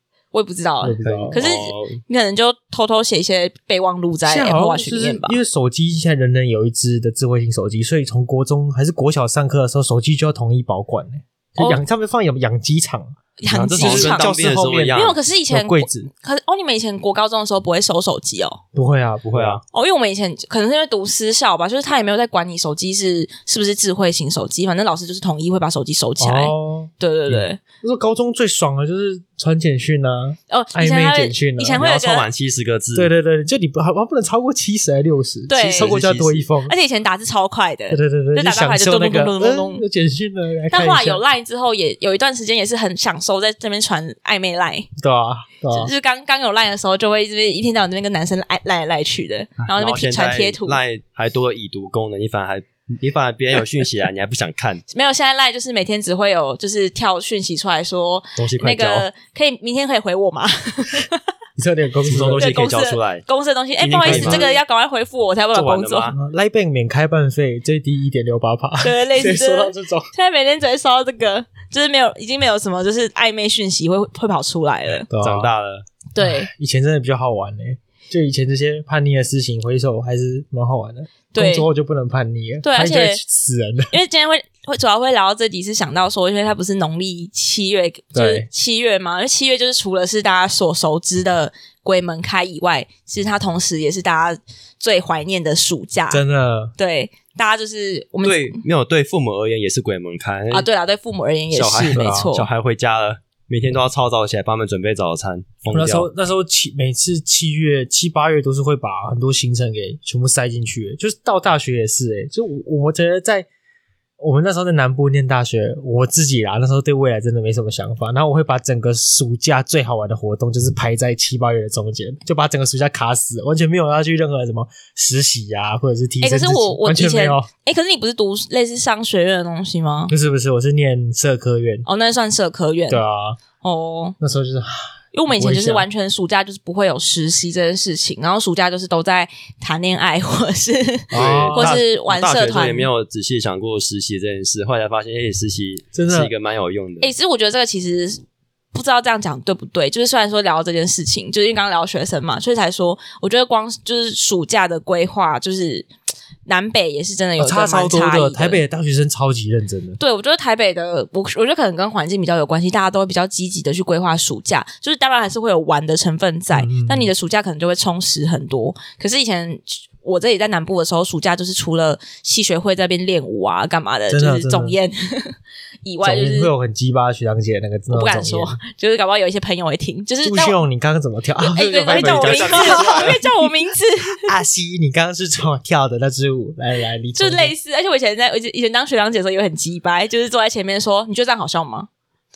我也不知道我啊也，不知道。可是哦你可能就偷偷写一些备忘录在现在 Apple 好像 Watch 就里是面吧。因为手机现在人人有一只的智慧型手机，所以从国中还是国小上课的时候，手机就要统一保管呢。哦就养上面放养养鸡场，啊养啊这鸡好场像跟教当室兵的时后候面一样没，有，可是以前有柜子，可是哦，你们以前国高中的时候不会收手机哦？不会啊，不会会啊啊，哦，因为我们以前可能是因为读私校吧，就是他也没有在管你手机是是不是智慧型手机，反正老师就是统一会把手机收起来。哦，对对对，那时候高中最爽的就是传简讯啊，哦，暧以前还昧会简讯啊以前会然有后一凑个，满七十个字，对对对，就你不好像不能超过七十还六十，对超过就要多一封，而且以前打字超快的对，对对对，就打到享牌就受那个咚咚咚咚咚嗯有简讯了，来但看后来一下有赖之后也，有一段时间也是很享受在这边传暧昧赖，对啊对啊就，是刚刚有赖的时候，就会一直一天啊到晚这边跟男生赖赖来赖去的，然后那然边后贴现传在贴图，赖还多了已读功能，你反而还你把别人有 讯息来，啊你还不想看，没有，现在赖就是每天只会有就是跳讯息出来说东西那快交，个可以明天可以回我吗？你这有点公司什么东西对可以公司交的出来？公司的东西，哎、今天不好意可以思，吗这个要赶快回复我，我才有办法做完工了作。吗？来贝呃免开办费，最低一点六八趴， 对，类似 谁啊说这到种。这种？现在每天只会收到这个，就是没有，已经没有什么就是暧昧讯息会会跑出来了。对啊长大了，对以前真的比较好玩呢、欸就以前这些叛逆的事情，回首还是蛮好玩的。对工作后就不能叛逆了，对叛逆就会而且死人的。因为今天会会主要会聊到这集，是想到说，因为它不是农历七月，就是对七月嘛，因为七月就是除了是大家所熟知的鬼门开以外，其实它同时也是大家最怀念的暑假。真的，对，大家就是我们对，没有对父母而言也是鬼门开啊，对啊，对父母而言也小孩啊是没错，小孩回家了，每天都要超早起来帮他们准备早餐，我疯那时掉。候那时候七每次七月七八月都是会把很多行程给全部塞进去、欸就是到大学也是哎、就我我觉得在我们那时候在南部念大学，我自己啦那时候对未来真的没什么想法，然后我会把整个暑假最好玩的活动就是排在七八月的中间，就把整个暑假卡死，完全没有要去任何什么实习呀、或者是提哎、升可自己，是我我完以全没前有。哎、可是你不是读类似商学院的东西吗？不是不是，我是念社科院，哦，那算社科院。对啊，哦，那时候就是因为我们以前就我也是想完全暑假就是不会有实习这件事情，然后暑假就是都在谈恋爱或者是对哦或大是玩大社学的时候团也没有仔细想过实习这件事，后来发现，哎、实习真的是一个蛮有用的。诶，哎其实我觉得这个其实不知道这样讲对不对。就是虽然说聊到这件事情，就是因为刚刚聊学生嘛，所以才说，我觉得光就是暑假的规划，就是南北也是真的有哦差真的超蛮多差异的，台北的大学生超级认真的。对，我觉得台北的，我我觉得可能跟环境比较有关系，大家都会比较积极的去规划暑假，就是当然还是会有玩的成分在嗯，但你的暑假可能就会充实很多。可是以前我这里在南部的时候，暑假就是除了戏学会在那边练舞啊、干嘛的，就真的是总宴 以外，就总是会有很鸡巴学长姐那个，我不敢那种说总，就是搞不好有一些朋友会听， 就是言。朱但我秀，你刚刚怎么跳？啊 哎，对，会被叫我人名家字，讲出来 了会叫我名字，阿西，你刚刚是怎么跳的那支舞？来来，你重就新类似。而且我以前在，我以前当学长姐的时候也很鸡掰，就是坐在前面说，你觉得这样好笑吗？